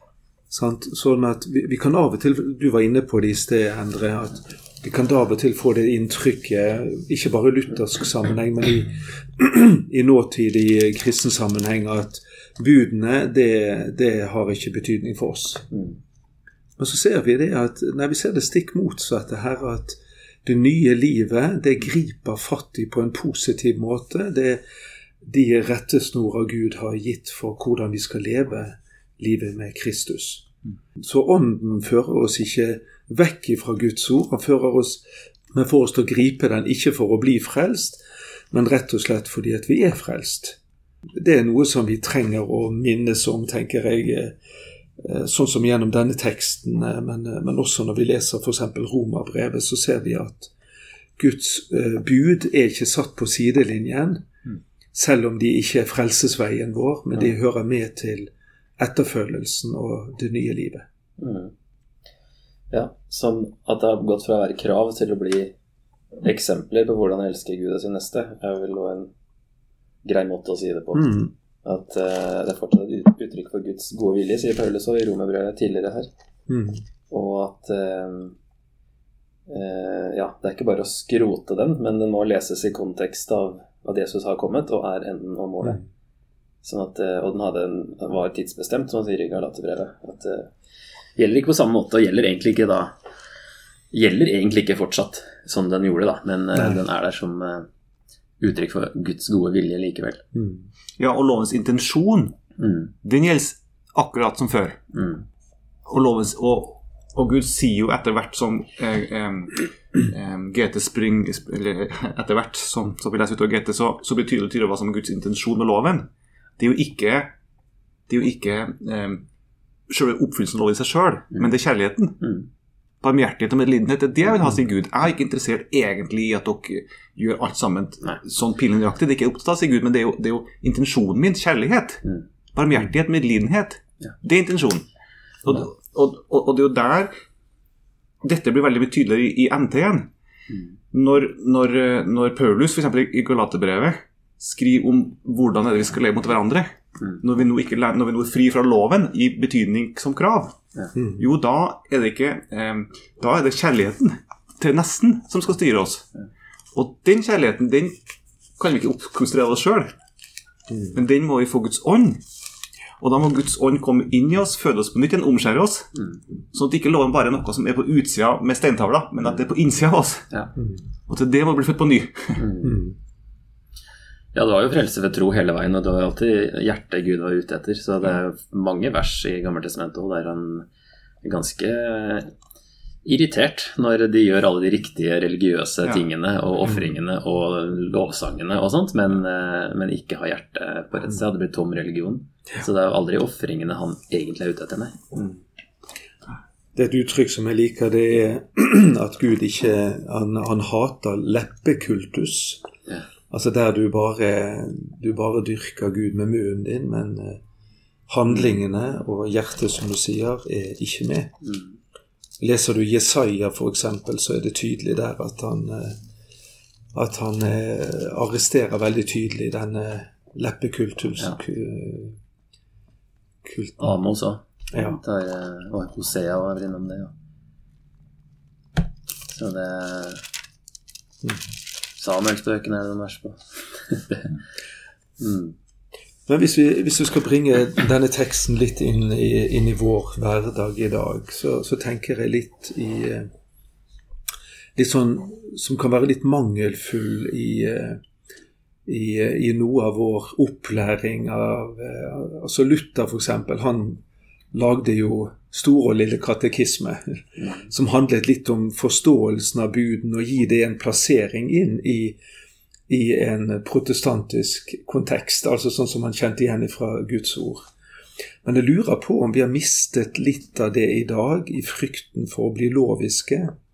Sånn at vi, vi kan av og til, du var inne på det i sted, Endre, at vi kan av og til få det inntrykket, ikke bare i luthersk sammenheng, men i, i nåtidig kristen sammenheng, at budene, det, det har ikke betydning for oss. Men så ser vi det at, nei, vi ser det stikk motsatte her, at det nye livet, det griper fatt i på en positiv måte. Det er de rettesnorer Gud har gitt for hvordan vi skal leve livet med Kristus. Så ånden fører oss ikke vekk ifra Guds ord. Han fører oss, men får oss til å gripe den, ikke for å bli frelst, men rett og slett fordi at vi er frelst. Det er noe som vi trenger å minnes om, tenker jeg, eh, sånn som gjennom denne teksten, eh, men, eh, men også når vi leser f.eks. Romerbrevet, så ser vi at Guds bud er ikke satt på sidelinjen, selv om de ikke er frelsesveien vår, men de hører med til etterfølgelsen og det nye livet. Mm. Ja, som at det har gått fra å være krav til å bli eksempler på hvordan jeg elsker Gud og sin neste, er vel også en grei måte å si det på. Mm. At uh, det er fortsatt et uttrykk for Guds gode vilje, sier Paulus også i romerbrevet tidligere her. Mm. Og at uh, uh, ja, det er ikke bare å skrote den, men den må leses i kontekst av at Jesus har kommet og er enden og målet. Sånn at, og den, en, den var tidsbestemt, som han sier i Galaterbrevet. At gjelder ikke på samme måte, og gjelder egentlig ikke da Gjelder egentlig ikke fortsatt som den gjorde, da, men eh, Nei. den er der som eh, uttrykk for Guds gode vilje likevel. Mm. Ja, og lovens intensjon, Mm, den gjelder akkurat som før. mm, Og, lovens, og, og Gud sier jo etter hvert som eh, eh, GT Spring Eller etter hvert som, som vi leser utover GT, så, så blir det hva som er Guds intensjon med loven. Det er jo ikke Det er jo ikke um, selve oppfyllelsen av i seg sjøl, men det er kjærligheten. mm, Barmhjertighet og medlidenhet. Det er det jeg vil ha, sier Gud. Jeg er ikke interessert egentlig i at dere gjør alt sammen Nei. sånn pinlig nøyaktig. Det er ikke opptatt av, sier Gud, men det er jo, det er jo intensjonen min. Kjærlighet. Mm. Barmhjertighet, medlidenhet. Ja. Det er intensjonen. Og, og, og, og det er jo der dette blir veldig tydelig i, i NT igjen. Når, når, eh, når Paulus f.eks. i Galaterbrevet skriver om hvordan er det vi skal leve mot hverandre, når vi, nå ikke, når vi nå er fri fra loven i betydning som krav, jo, da er det ikke eh, Da er det kjærligheten til nesten som skal styre oss. Og den kjærligheten den kan vi ikke oppkonstruere oss sjøl, men den må vi få Guds ånd. Og da må Guds ånd komme inn i oss, føde oss på nytt igjen, omskjære oss. Sånn at ikke loven bare er noe som er på utsida med steintavla, men at det er på innsida av oss. Ja. Og til det må vi bli født på ny. Ja, det var jo frelse ved tro hele veien, og det var alltid hjertet Gud var ute etter. Så det er mange vers i Gammeltestamentet òg der han er ganske irritert når de gjør alle de riktige religiøse tingene og ofringene og lovsangene og sånt, men, eh, men ikke har hjertet på rett sted. Det blir tom religion. Så det er jo aldri ofringene han egentlig er ute etter, nei. Det er et uttrykk som jeg liker, det er at Gud ikke Han, han hater leppekultus. Ja. Altså der du bare, du bare dyrker Gud med munnen din, men eh, handlingene og hjertet, som du sier, er ikke med. Leser du Jesaja f.eks., så er det tydelig der at han eh, at han eh, arresterer veldig tydelig denne leppekultus... Ja. Amos òg. Ja. Og Hosea var vel innom det, ja. Så det Samuelsbøkene er det noen vers på. Mm. Men hvis vi, hvis vi skal bringe denne teksten litt inn i, inn i vår hverdag i dag, så, så tenker jeg litt i eh, Litt sånn som kan være litt mangelfull i, eh, i, eh, i noe av vår opplæring av Altså Luther, eksempel, han lagde jo Store og lille katekisme, som handlet litt om forståelsen av buden, og gi det en plassering inn i i en protestantisk kontekst, altså sånn som man kjente igjen fra Guds ord. Men jeg lurer på om vi har mistet litt av det i dag, i frykten for å bli loviske.